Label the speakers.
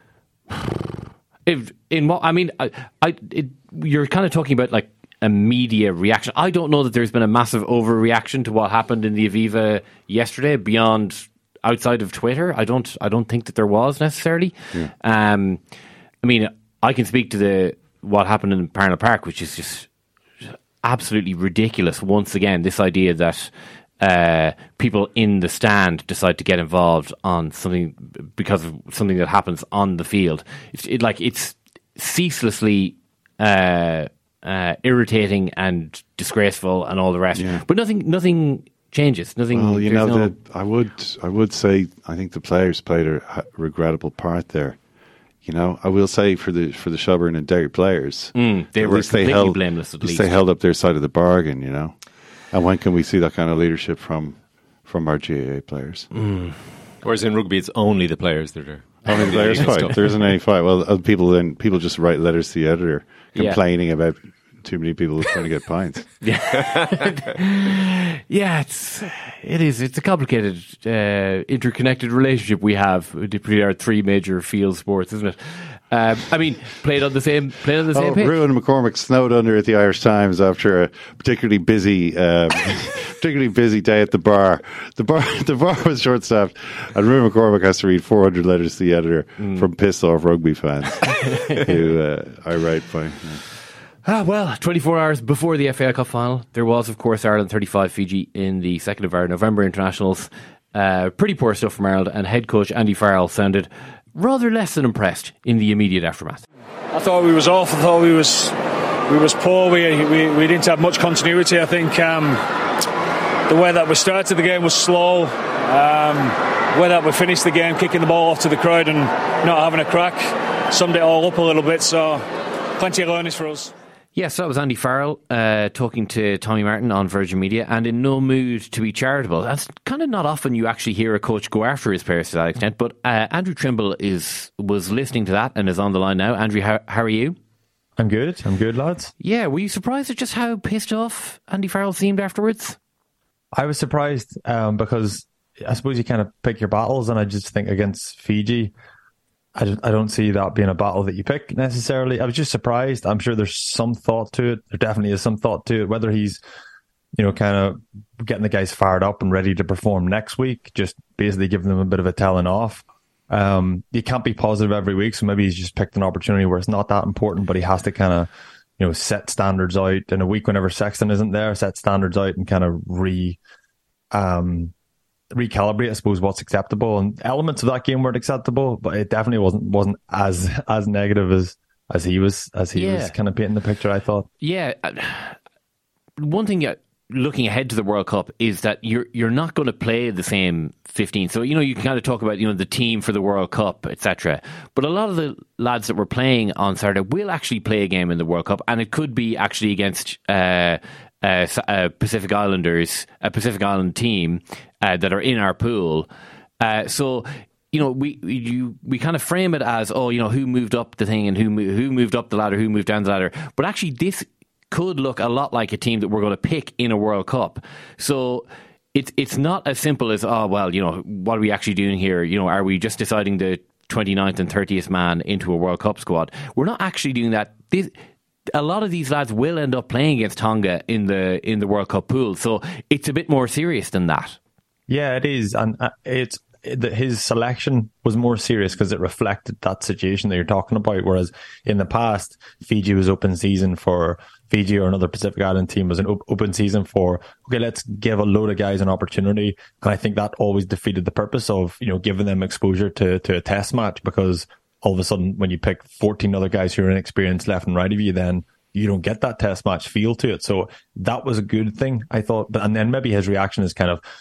Speaker 1: if in what I mean, I, I it, you're kind of talking about like a media reaction. I don't know that there's been a massive overreaction to what happened in the Aviva yesterday beyond outside of Twitter. I don't I don't think that there was necessarily. Um, I mean, I can speak to the what happened in Parnell Park, which is just absolutely ridiculous. Once again, this idea that uh, people in the stand decide to get involved on something because of something that happens on the field. It's it, like it's ceaselessly uh, uh, irritating and disgraceful and all the rest. But nothing, nothing changes. Nothing.
Speaker 2: Well, you know,
Speaker 1: no-
Speaker 2: that I would, I would say, I think the players played a regrettable part there. You know, I will say for the for the Shelbourne and Derry players,
Speaker 1: Mm, they
Speaker 2: at
Speaker 1: were
Speaker 2: least they
Speaker 1: completely
Speaker 2: held,
Speaker 1: blameless, at least they
Speaker 2: held up their side of the bargain. You know, and when can we see that kind of leadership from from our GAA players?
Speaker 3: Whereas in rugby, it's only the players that are.
Speaker 2: Only the players fight. There isn't any fight. Well, uh, people then people just write letters to the editor
Speaker 1: Yeah.
Speaker 2: complaining about too many people trying to get pints.
Speaker 1: Yeah, yeah, it's it is. It's a complicated, uh, interconnected relationship we have between our three major field sports, isn't it? Um, I mean, played on the same, played on the same
Speaker 2: Oh,
Speaker 1: pitch.
Speaker 2: Ruin McCormick snowed under at the Irish Times after a particularly busy, um, particularly busy day at the bar. The bar, the bar was short staffed, and Ruin McCormick has to read 400 letters to the editor
Speaker 1: Mm.
Speaker 2: from pissed off rugby fans who uh, I write by.
Speaker 1: Ah, well, 24 hours before the FA Cup final, there was, of course, Ireland 35 Fiji in the second of our November internationals. Uh, pretty poor stuff from Ireland, and head coach Andy Farrell sounded rather less than impressed in the immediate aftermath.
Speaker 4: I thought we was awful. I thought we was we was poor. We we, we didn't have much continuity. I think um, the way that we started the game was slow. Um, the way that we finished the game, kicking the ball off to the crowd and not having a crack, summed it all up a little bit. So plenty of learnings for us.
Speaker 1: Yes, that was Andy Farrell uh, talking to Tommy Martin on Virgin Media and in no mood to be charitable. That's kind of not often you actually hear a coach go after his players to that extent, but uh, Andrew Trimble is was listening to that and is on the line now. Andrew, how, how are you?
Speaker 5: I'm good. I'm good, lads.
Speaker 1: Yeah, were you surprised at just how pissed off Andy Farrell seemed afterwards?
Speaker 5: I was surprised um, because I suppose you kind of pick your battles, and I just think against Fiji, I, I don't see that being a battle that you pick necessarily. I was just surprised. I'm sure there's some thought to it. There definitely is some thought to it. Whether he's, you know, kind of getting the guys fired up and ready to perform next week, just basically giving them a bit of a telling off. Um, you can't be positive every week, so maybe he's just picked an opportunity where it's not that important, but he has to kind of you know, set standards out in a week whenever Sexton isn't there, set standards out and kind of re, um, recalibrate, I suppose, what's acceptable. And elements of that game weren't acceptable, but it definitely wasn't wasn't as as negative as as he was as he
Speaker 1: Yeah.
Speaker 5: was kind of painting the picture. I thought.
Speaker 1: Yeah. uh, One thing, uh, looking ahead to the World Cup, is that you're you're not going to play the same 15. So you know you can kind of talk about you know the team for the World Cup, etc. But a lot of the lads that were playing on Saturday will actually play a game in the World Cup, and it could be actually against. Uh, uh, uh, Pacific Islanders, a Pacific Island team uh, that are in our pool. Uh, so you know, we you we kind of frame it as oh, you know, who moved up the thing and who who moved up the ladder, who moved down the ladder. But actually, this could look a lot like a team that we're going to pick in a World Cup. So. It's it's not as simple as oh well you know what are we actually doing here you know are we just deciding the 29th and 30th man into a World Cup squad we're not actually doing that this, a lot of these lads will end up playing against Tonga in the in the World Cup pool. So it's a bit more serious than that.
Speaker 5: Yeah, it is, and uh, it's that his selection was more serious because it reflected that situation that you're talking about. Whereas in the past, Fiji was open season for Fiji or another Pacific Island team was an op- open season for okay, let's give a load of guys an opportunity, and I think that always defeated the purpose of you know giving them exposure to to a test match because all of a sudden when you pick 14 other guys who are inexperienced left and right of you, then you don't get that test match feel to it. So that was a good thing, I thought. But and then maybe his reaction is kind of